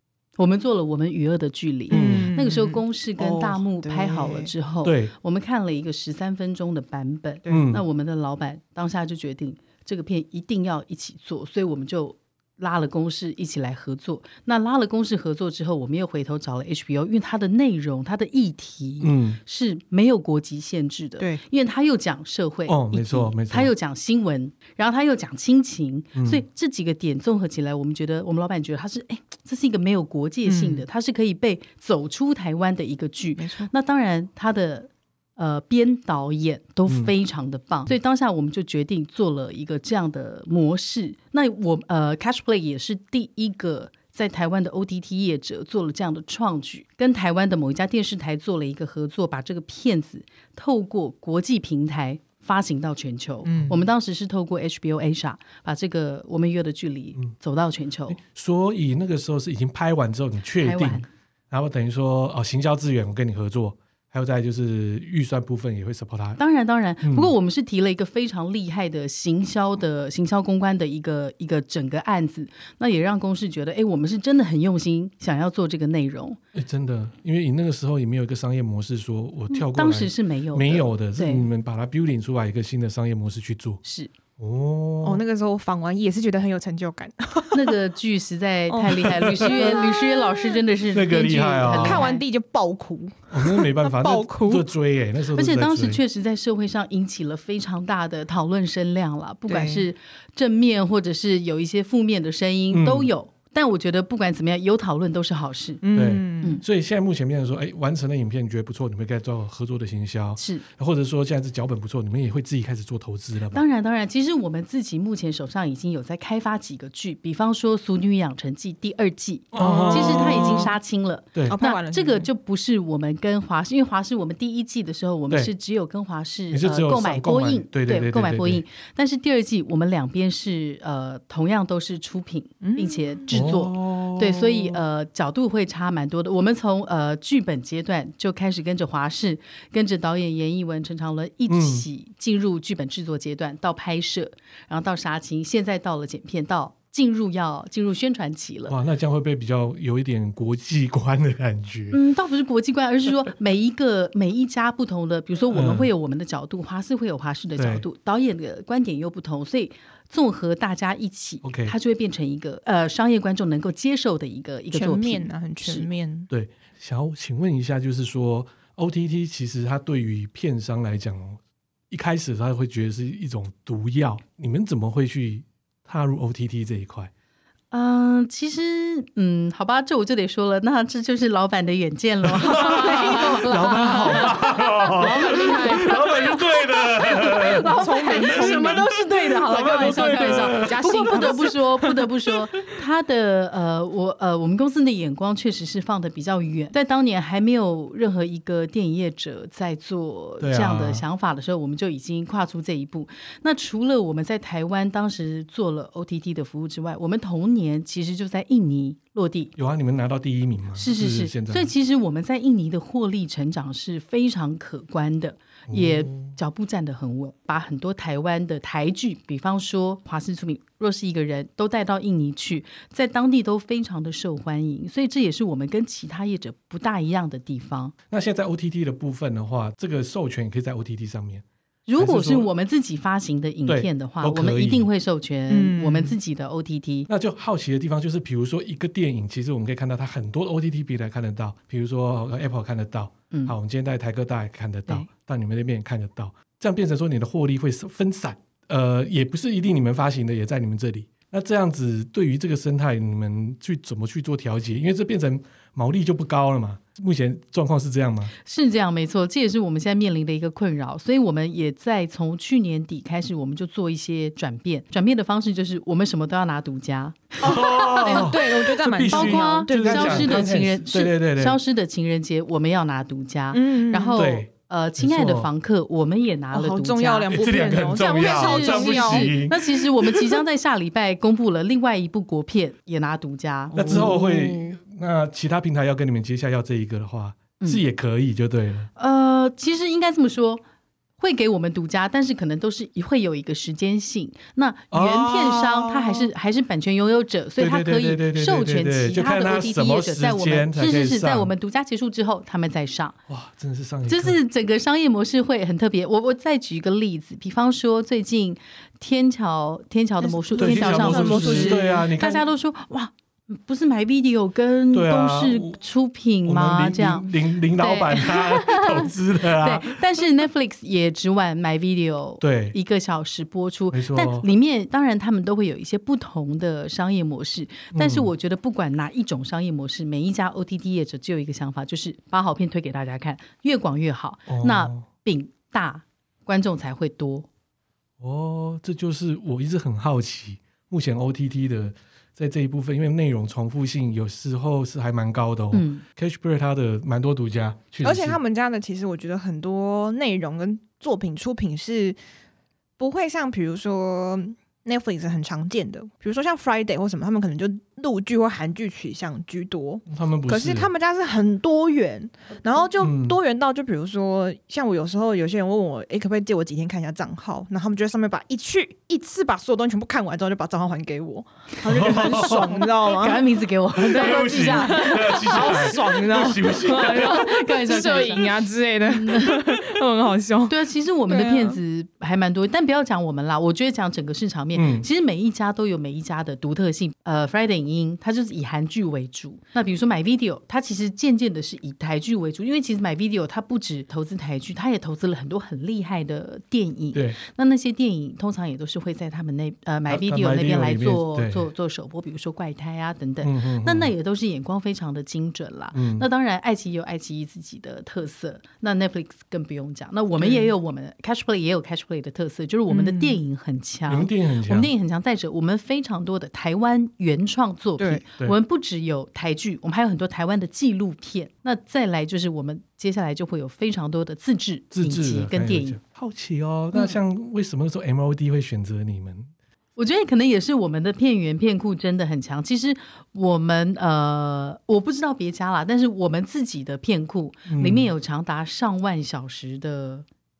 我们做了《我们与恶的距离》嗯那个时候公式跟大幕哦拍好了对之后，对，我们看了一个十三分钟的版本，对嗯哦那我们的老板当下就决定这个片一定要一起做，所以我们就拉了公式一起来合作。那拉了公式合作之后，我们又回头找了 HBO，因为它的内容、它的议题嗯是没有国籍限制的。对，因为他又讲社会哦议题没错没错嗯他又讲新闻，然后他又讲亲情，所以这几个点综合起来，我们觉得我们老板觉得他是哎，这是一个没有国界性嗯的，它是可以被走出台湾的一个剧。没错，那当然，他的呃编导演都非常的棒，所以当下我们就决定做了一个这样的模式。那我呃，Catchplay 也是第一个。在台湾的 OTT 业者做了这样的创举，跟台湾的某一家电视台做了一个合作，把这个片子透过国际平台发行到全球。嗯我们当时是透过 HBO Asia 把这个《我们约的距离》走到全球。所以那个时候是已经拍完之后，你确拍定完然后等于说哦，行销资源我跟你合作，还有再来就是预算部分也会 support 他。当然，当然。嗯不过我们是提了一个非常厉害的行销的行销公关的一个一个整个案子，那也让公司觉得，哎，我们是真的很用心想要做这个内容。哎，真的，因为你那个时候也没有一个商业模式，说我跳过来、当时是没有的，没有的，是对你们把它 building 出来一个新的商业模式去做。是哦哦，，那个时候访完也是觉得很有成就感，那个剧实在太厉 害，了。吕诗真的约啊吕诗约老师真的是那个编剧厉害啊很厉害看完第一就爆哭。哦那没 办法，爆那哭就追哎、那时而候都且是在当时追确实在社会上引起了非常大的讨论声量啦，不管对是正面或者是有一些负面的声音嗯都有。但我觉得不管怎么样，有讨论都是好事。嗯，所以现在目前变成说，哎、完成了影片，你觉得不错，你们该做合作的行销，是，或者说现在这脚本不错，你们也会自己开始做投资了吧？当然当然，其实我们自己目前手上已经有在开发几个剧，比方说《俗女养成记》第二季，哦其实它已经杀青了。对哦，拍完那了这是不个是就不是我们跟华视，因为华视我们第一季的时候，我们对是只有跟华视你是只有呃购上买购播买映，对对对对购买对播对映。但是第二季我们两边是呃同样都是出品，并且制作。哦对，所以呃，角度会差蛮多的。我们从呃剧本阶段就开始跟着华视、跟着导演严艺文、陈长伦一起进入剧本制作阶段，到拍摄，然后到杀青，现在到了剪片，到进入要进入宣传期了。哇，那这样会不会比较有一点国际观的感觉？嗯，倒不是国际观，而是说每一个每一家不同的，比如说我们会有我们的角度，华视会有华视的角度，导演的观点又不同，所以综合大家一起 OK 它就会变成一个呃商业观众能够接受的一个一个全作品。面啊，很全是面。 想要请问一下，就是说 OTT 其实它对于片商来讲哦，一开始他会觉得是一种毒药，你们怎么会去踏入 OTT 这一块？嗯，其实嗯，好吧，这我就得说了，那这就是老板的远见喽。老板好 老板是对的，老板什么嗯都是对的，好了，开玩笑，开玩笑。加不薪过不得不说，不得不 说，他的呃，我呃，我们公司的眼光确实是放的比较远。在当年还没有任何一个电影业者在做对啊这样的想法的时候，我们就已经跨出这一步。那除了我们在台湾当时做了 OTT 的服务之外，我们同年其实就在印尼落地。有啊，你们拿到第一名吗？是是现是，在所以其实我们在印尼的获利成长是非常可观的，哦也脚步站得很稳，把很多台湾的台剧，比方说华视出名，若是一个人都带到印尼去，在当地都非常的受欢迎，所以这也是我们跟其他业者不大一样的地方。那现在 OTT 的部分的话，这个授权也可以在 OTT 上面。如果还是是说我们自己发行的影片的话，对都可我以们一定会授权嗯我们自己的 OTT。那就好奇的地方就是，比如说一个电影，其实我们可以看到它很多的 OTT 平台看得到，比如说呃 Apple 看得到，嗯好，我们今天在台科大也看得到对，到你们那边也看得到，这样变成说你的获利会分散，呃，也不是一定你们发行的也在你们这里。那这样子对于这个生态，你们去怎么去做调节？因为这变成毛利就不高了嘛。目前状况是这样吗？是这样，没错，这也是我们现在面临的一个困扰，所以我们也在从去年底开始，我们就做一些转变。转变的方式就是我们什么都要拿独家，哦，对，我觉得这样蛮必须包重要括就的对是这样消讲失的情人， content，是对对对对消失的情人节我们要拿独家，嗯然后对呃，亲爱没的错房客，我们也拿哦了好独重家 要，两欸 部这两片个哦，很这样重会要超是这样重不要。行那其实我们即将在下礼拜公布了另外一部国片，也拿独家。那之后会，那其他平台要跟你们接下要这一个的话，嗯是也可以就对了。呃，其实应该这么说。会给我们独家，但是可能都是会有一个时间性。那原片商哦他还是、还是版权拥有者，所以他可对对以对对对对授对权对对其他就的看他什 OTT 么业者在我时间们才可是以是是，上在我们独家结束之后，他们再上。哇，真的是上一就课是整个商业模式会很特别。我我再举一个例子，比方说最近天桥天桥的魔术对天桥桥上上的的魔魔术术师，师对啊，你大看家都说哇，不是买 video 跟对啊东视出品我吗？们林啊这样。林林林老板他 投资的啊，对，但是 Netflix 也只晚买 video 对一个小时播出没错，但里面当然他们都会有一些不同的商业模式。但是嗯我觉得不管哪一种商业模式，每一家 OTT 业者只有一个想法，就是把好片推给大家看，越广越好。哦那饼大，观众才会多。哦，这就是我一直很好奇，目前 OTT 的在这一部分，因为内容重复性有时候是还蛮高的哦。嗯， Cashbird 它的蛮多独家，确实而且是他们家的其实我觉得很多内容跟作品出品是不会像比如说 Netflix 很常见的，比如说像 Friday 或什么，他们可能就陆剧或韩剧取向居多。他们不可是是他们家是很多元，然后就嗯多元到就比如说，像我有时候有些人问我，诶，可不可以借我几天看一下账号？然后他们就在上面把一去一次把所有东西全部看完之后，就把账号还给我，然后就觉得很爽，你知道 赶快吗？名字给我，对， 对啊都不记起，下来，对记下好来，爽，你知 道不吗？行 不行，啊看一下摄。看一下影啊之类的，都很好笑。对啊，其实我们的对啊片子还蛮多，但不要讲我们啦，我觉得讲整个市场面，嗯其实每一家都有每一家的独特性。呃，Friday 影音它就是以韩剧为主，那比如说买 Video，它其实渐渐的是以台剧为主，因为其实买 Video 它不止投资台剧，它也投资了很多很厉害的电影。对，那那些电影通常也都是会在他们那呃买他 Video 买那边 Video 来里面做对做做首播，比如说怪胎啊等等。嗯嗯那那也都是眼光非常的精准啦。嗯那当然，爱奇艺有爱奇艺自己的特色，那 Netflix 更不用讲。那我们也有我们的 Cashplay 也有 Cashplay 的特色，就是我们嗯的电影很你强。们电影很我们强，电影很强，再者，我们非常多的台湾原创作品对，对我们不只有台剧，我们还有很多台湾的纪录片。那再来就是我们接下来就会有非常多的自制自影制集的哎跟电影。。嗯好奇哦，那像为什么那时候 MOD 会选择你们？我觉得可能也是我们的片源片库真的很强。其实我们呃，我不知道别家啦，但是我们自己的片库嗯里面有长达上万小时的